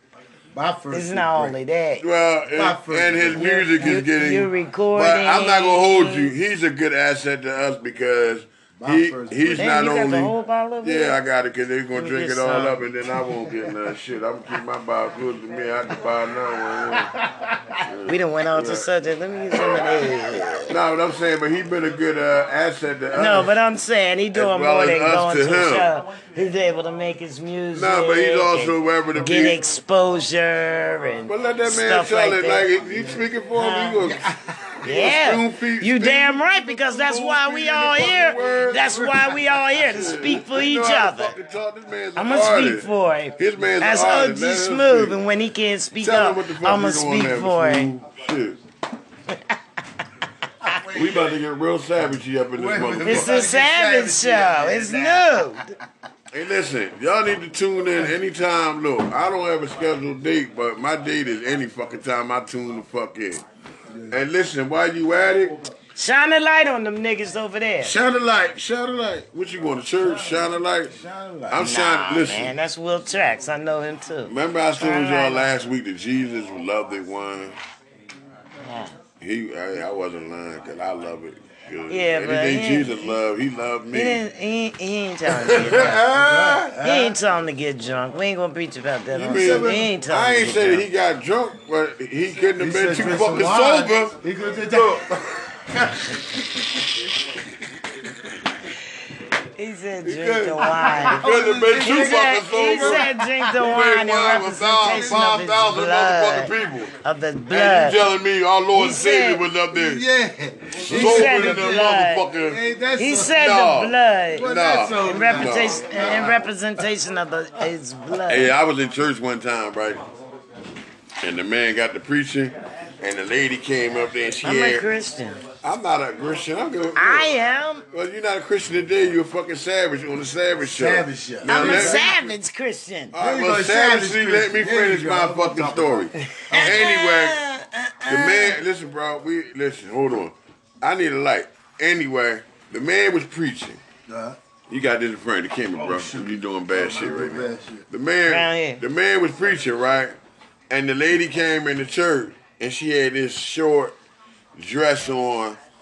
My first it's not great. only that. Well, and, and his music you- is getting. You're recording. But I'm not gonna hold you. He's a good asset to us because My he first- he's Damn, not you got only. the whole bottle of it? yeah, I got it because they're gonna drink get it all some. up and then I won't get none shit. I'm gonna keep my bottle close to me. I can buy another one. We done went on to subject. Let me get some of that. No, but I'm saying, but he's been a good uh, asset to us. No, but I'm saying he doing well more than going to to, a him. show. He's able to make his music. No, but he's also and wherever to get be. exposure and But let that man stuff tell like it. that. Like, if you speaking for him, you gonna. Yeah, you damn right because that's why we all here. That's why we all here to speak for each know how to other. fucking talk. This man's an I'm gonna speak for him. His man's That's OG artist. Let him Smooth, and when he can't speak up, what the fuck I'm gonna speak for Mr. him. We about to get real savagey up in this Wait, wait, motherfucker. It's the Savage Show. It's new. Hey, listen, y'all need to tune in anytime. Look, I don't have a scheduled date, but my date is any fucking time I tune the fuck in. And listen, while you at it, Shine a light on them niggas over there. shine a light, shine a light. What you going to church? Shine a light. Shine a light. I'm Nah, shining. Listen, man, that's Will Tracks. I know him too. remember I told Shine y'all last week that Jesus loved it one. Yeah. He, I, I wasn't lying because I love it. 'Cause Yeah, but anything he- Jesus love, he loved me. He didn't. He, ain't- he ain't telling to get drunk. He ain't telling to get drunk. We ain't gonna preach about that You on mean- He ain't. I ain't get say that he got drunk, but he couldn't have been too drink some fucking sober. He could have He said drink the wine. He couldn't He said, he said drink the He made wine in wine with representation of his blood. people. Of the And you blood. telling me our Lord He Savior said- was up there Yeah. He sober said the the blood. Hey, He so- said No. the blood. Well, No. that's so- In in representation of the, his blood. Hey, I was in church one time, right? And the man got the preaching, and the lady came up there and she I'm a. Christian. I'm not a Christian. I'm good. I am. Well, you're not a Christian today. You're a fucking savage on the Savage Show. Savage Show. Now, I'm a let- savage Christian. All right, There you well, go, savage savagely, let me Christian. There you finish my That's what I'm fucking talking story. anyway, the uh, uh, uh, man, listen, bro, we listen. Hold on, I need a light. Anyway, the man was preaching. Uh-huh. Uh, You got this in front of the camera, oh, bro. You doing bad shit right now. shit. The man, the man was preaching, right? And the lady came in the church, and she had this short dress on,